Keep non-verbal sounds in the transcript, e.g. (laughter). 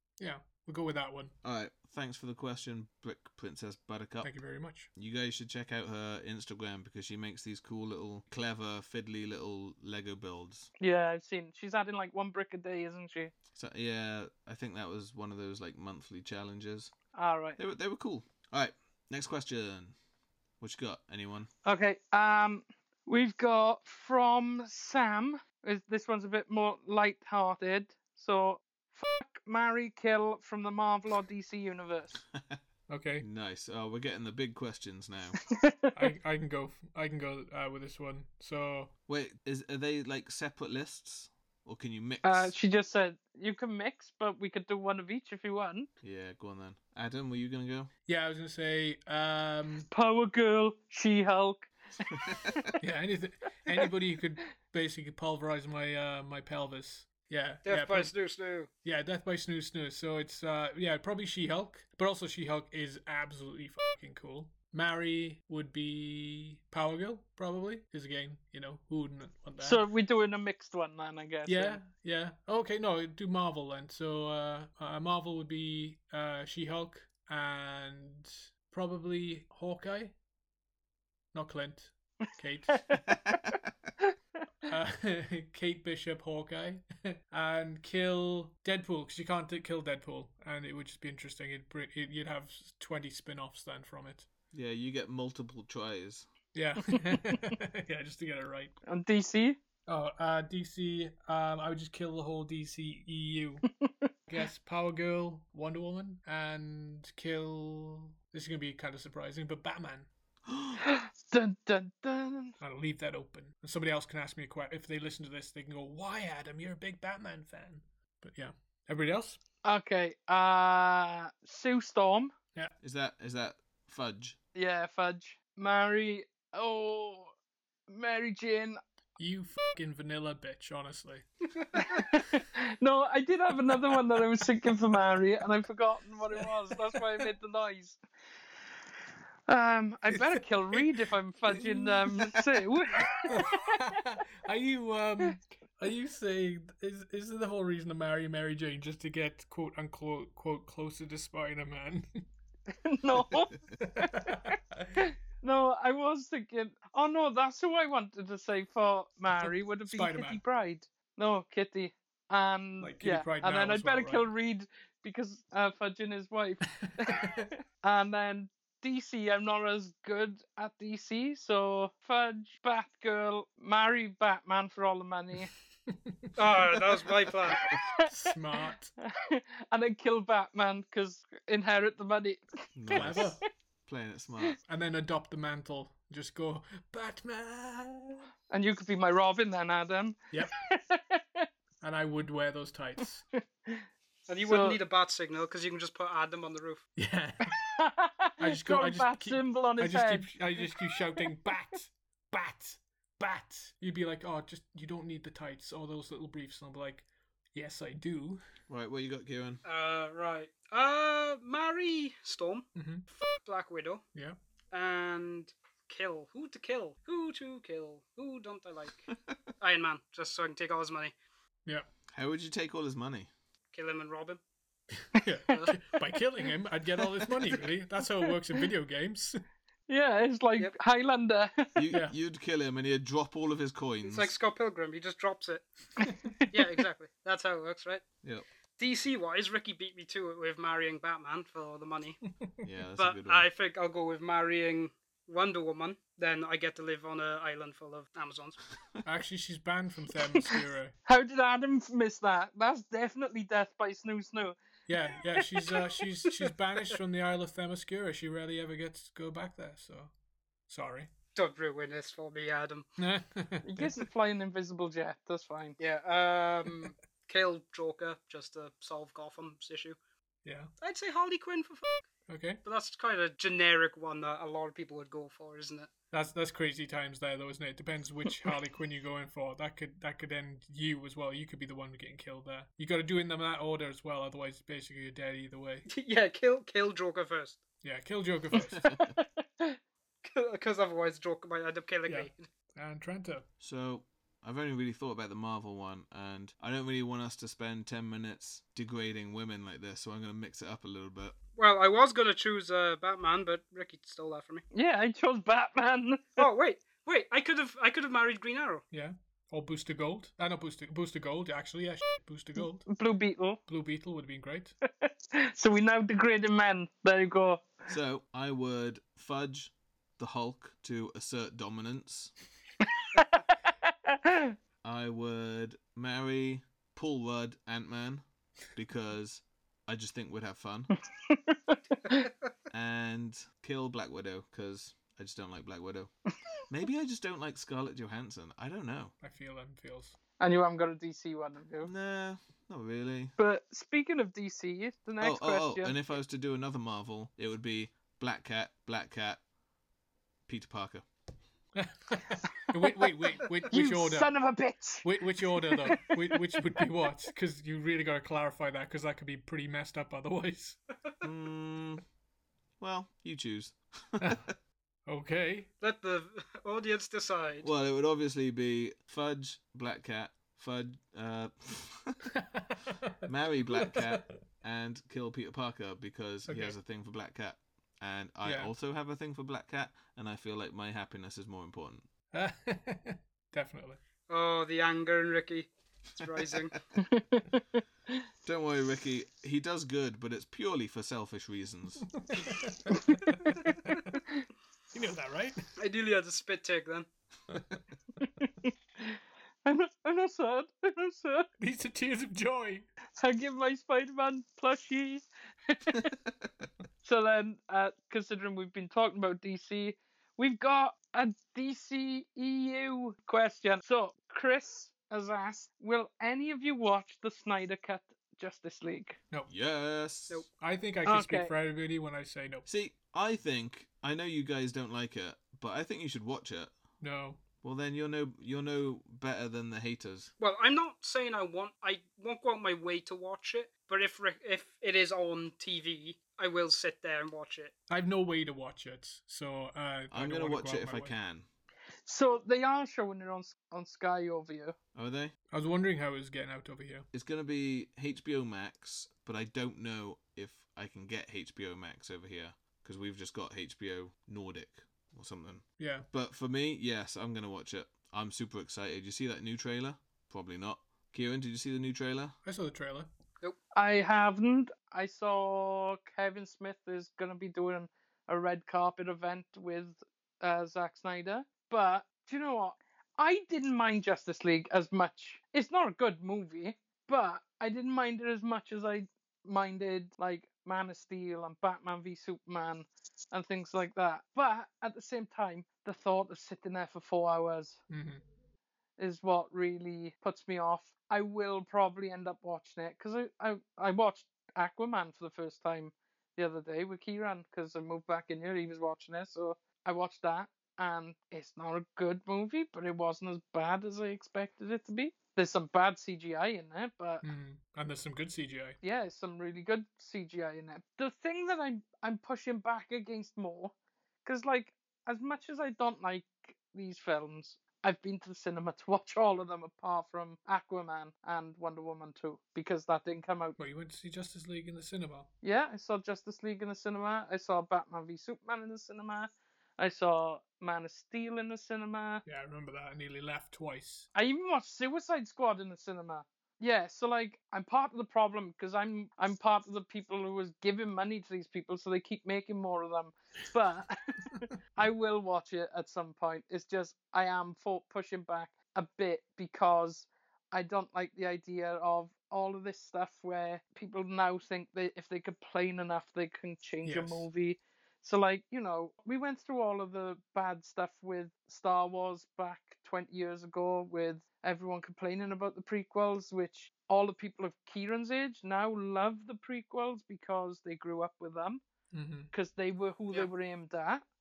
Yeah, we'll go with that one. All right, thanks for the question, Brick Princess Buttercup. Thank you very much. You guys should check out her Instagram because she makes these cool little, clever, fiddly little Lego builds. Yeah, I've seen. She's adding like one brick a day, isn't she? So yeah, I think that was one of those like monthly challenges. All right. They were they were cool. All right, next question. What you got? Anyone? (laughs) Okay. Um, we've got from Sam. Is This one's a bit more light-hearted. So, fuck, marry, kill from the Marvel or DC universe. (laughs) Okay, Nice. Oh, we're getting the big questions now. (laughs) I, I can go. I can go uh, with this one. So Wait, is are they like separate lists, or can you mix? uh, she just said you can mix, but we could do one of each if you want. yeah, go on then. Adam, were you gonna go? yeah, I was gonna say um, Power Girl, She-Hulk. yeah, anything, anybody who could basically pulverize my uh, my pelvis. Yeah, Death yeah, by pul- Snoo (laughs) Snoo. yeah, death by snooze snooze. So it's uh, yeah, probably She Hulk, but also She Hulk is absolutely fucking cool. Mary would be Power Girl, probably. Because again, you know, who wouldn't want that? So we're doing a mixed one then, I guess. yeah, yeah. Okay, no, do Marvel then. So uh, uh Marvel would be uh She Hulk and probably Hawkeye. Not Clint. Kate. (laughs) (laughs) uh, (laughs) Kate Bishop, Hawkeye, (laughs) and kill Deadpool because you can't d- kill Deadpool, and it would just be interesting. It'd br- it, you'd have twenty spin-offs then from it. Yeah, you get multiple tries. Yeah, (laughs) yeah, just to get it right. And DC. Oh, uh, DC. Um, I would just kill the whole DC EU. Guess Power Girl, Wonder Woman, and kill. This is gonna be kind of surprising, but Batman. (gasps) dun dun dun. I'll leave that open. And somebody else can ask me a question. If they listen to this, they can go, "Why, Adam? You're a big Batman fan." But yeah, everybody else. Okay. Uh, Sue Storm. is that is that fudge? Yeah, fudge. Mary. Oh, Mary Jane. You fucking vanilla bitch, honestly. (laughs) no, I did have another one that I was thinking for Mary, and I've forgotten what it was. That's why I made the noise. Um, I better kill Reed if I'm fudging um Sue. (laughs) (laughs) are you um? Are you saying is is the whole reason to marry Mary Jane just to get quote unquote quote closer to Spider Man? no, no, I was thinking. Oh no, that's who I wanted to say for Mary. Would it be Spider-Man. Kitty Pride? No, Kitty. And Like Kitty yeah, Pryde and now then I'd as well, better kill right? Reed because uh, fudging his (laughs) wife. (laughs) And then DC, I'm not as good at DC, so Fudge, Batgirl, marry Batman for all the money, (laughs) Oh, that was my plan. (laughs) Smart, and then kill Batman because inherit the money. Nice. clever, Playing it smart. and then adopt the mantle. Just go Batman, And you could be my Robin then, Adam. (laughs) and I would wear those tights. And you So- wouldn't need a bat signal because you can just put Adam on the roof. Yeah, I just go- got I a just bat keep- symbol on I his just head. keep I just keep shouting bat, bat, bat. You'd be like, oh, just you don't need the tights or those little briefs, and I'll be like, yes, I do. Right, what you got, Kieran? Uh, right. Uh, marry Storm, Mm-hmm. Black Widow, Yeah. and kill. Who to kill? Who to kill? Who don't I (laughs) like? Iron Man, just so I can take all his money. How would you take all his money? Kill him and rob (laughs) him. Uh, Yeah. By killing him, I'd get all this money. Really, that's how it works in video games. Yeah, it's like Yep. Highlander. You, Yeah. You'd kill him and he'd drop all of his coins. It's like Scott Pilgrim, he just drops it. (laughs) yeah, exactly. That's how it works, right? Yep. DC wise, Ricky beat me to it with marrying Batman for the money. Yeah, that's a but good one. I think I'll go with marrying Wonder Woman. Then I get to live on an island full of Amazons. Actually, she's banned from Thermosphera. How did Adam f- miss that? That's definitely death by Snoo Snoo. Yeah, yeah, she's uh, she's she's banished from the Isle of Themyscira. She rarely ever gets to go back there. So, sorry. (laughs) Don't ruin this for me, Adam. He gets to fly an invisible jet. That's fine. (laughs) Yeah, (laughs) um, kill Joker just to solve Gotham's issue. yeah. I'd say Harley Quinn for f- Okay. but that's kind of a generic one that a lot of people would go for, isn't it? (laughs) That's that's crazy times there though, isn't it? Depends which Harley Quinn you're going for. That could that could end you as well. You could be the one getting killed there. You got to do it in them that order as well. Otherwise, basically you're dead either way. yeah, kill kill Joker first, (laughs) Yeah, kill Joker first because otherwise Joker might end up killing Yeah. me. and Trento. (laughs) So I've only really thought about the Marvel one, and I don't really want us to spend ten minutes degrading women like this. So I'm gonna mix it up a little bit. Well, I was gonna choose uh, Batman, but Ricky stole that from me. Yeah, I chose Batman. oh wait, wait, I could have I could have married Green Arrow. Yeah, or Booster Gold. Ah, not Booster Booster Gold. Actually, yeah, shit, Booster Gold. Blue Beetle. (laughs) Blue Beetle would have been great. So we now degraded men. There you go. (laughs) So I would fudge the Hulk to assert dominance. I would marry Paul Rudd Ant Man because I just think we'd (laughs) have fun. and kill Black Widow because I just don't like Black Widow. Maybe I just don't like Scarlett Johansson. I don't know. I feel them feels. (laughs) and you haven't got a DC one, have you? Nah, not really. But speaking of DC, the Oh, next oh, oh, question. and if I was to do another Marvel, it would be Black Cat, Black Cat, Peter Parker. wait, wait, wait, wait which you order? son of a (laughs) bitch! (laughs) Which, which order though? which, which would be what? Because you really got to clarify that, because that could be pretty messed up otherwise. (laughs) mm, well, you choose. Okay. Let the (laughs) audience decide. Well, it would obviously be Fudge, Black Cat, Fudge, uh, (laughs) (laughs) marry Black Cat, and kill Peter Parker because Okay. he has a thing for Black Cat. And I Yeah. also have a thing for Black Cat, and I feel like my happiness is more important. (laughs) Definitely. Oh, the anger in Ricky, it's rising. Don't worry, Ricky. He does good, but it's purely for selfish (laughs) reasons. You know that, right? Ideally, I'd a spit take then. I'm, not, I'm not sad. I'm not sad. These are tears of joy. I give my Spider-Man plushie. so then, uh, considering we've been talking about DC, we've got a DC EU question. So Chris has asked, "Will any of you watch the Snyder Cut Justice League?" yes. Nope. I think I can speak Okay. for everybody when I say no. See, I think I know you guys don't like it, but I think you should watch it. No. Well, then you're no you're no better than the haters. Well, I'm not saying I want I won't go out my way to watch it, but if Rick, if it is on TV, I will sit there and watch it. I have no way to watch it, so uh, I I'm don't gonna wanna go watch out it if my I way. can. So they are showing it on on Sky over here. Are they? I was wondering how it was getting out over here. It's gonna be HBO Max, but I don't know if I can get HBO Max over here because we've just got HBO Nordic or something. Yeah. But for me, yes, I'm gonna watch it. I'm super excited. You see that new trailer? Probably not. Kieran, did you see the new trailer? I saw the trailer. I haven't. I saw Kevin Smith is going to be doing a red carpet event with uh, Zack Snyder. But do you know what? I didn't mind Justice League as much. It's not a good movie, but I didn't mind it as much as I minded like Man of Steel and Batman v Superman and things like that. But at the same time, the thought of sitting there for four hours hmm is what really puts me off. I will probably end up watching it because I, I I watched Aquaman for the first time the other day with Kiran because I moved back in here. He was watching it, so I watched that, and it's not a good movie, but it wasn't as bad as I expected it to be. There's some bad CGI in there, but Mm. And there's some good CGI. yeah, it's some really good CGI in it. The thing that I'm I'm pushing back against more, because like as much as I don't like these films, I've been to the cinema to watch all of them apart from Aquaman and Wonder Woman 2 because that didn't come out. Well, you went to see Justice League in the cinema. Yeah, I saw Justice League in the cinema. I saw Batman v Superman in the cinema. I saw Man of Steel in the cinema. Yeah, I remember that. I nearly left twice. I even watched Suicide Squad in the cinema. Yeah, so like I'm part of the problem because I'm I'm part of the people who was giving money to these people, so they keep making more of them. But (laughs) I will watch it at some point. It's just I am for pushing back a bit because I don't like the idea of all of this stuff where people now think that if they complain enough, they can change Yes. a movie. So, like, you know, we went through all of the bad stuff with Star Wars back 20 years ago with everyone complaining about the prequels, which all the people of Kieran's age now love the prequels because they grew up with them, Mm-hmm. because they were who Yeah. they were aimed at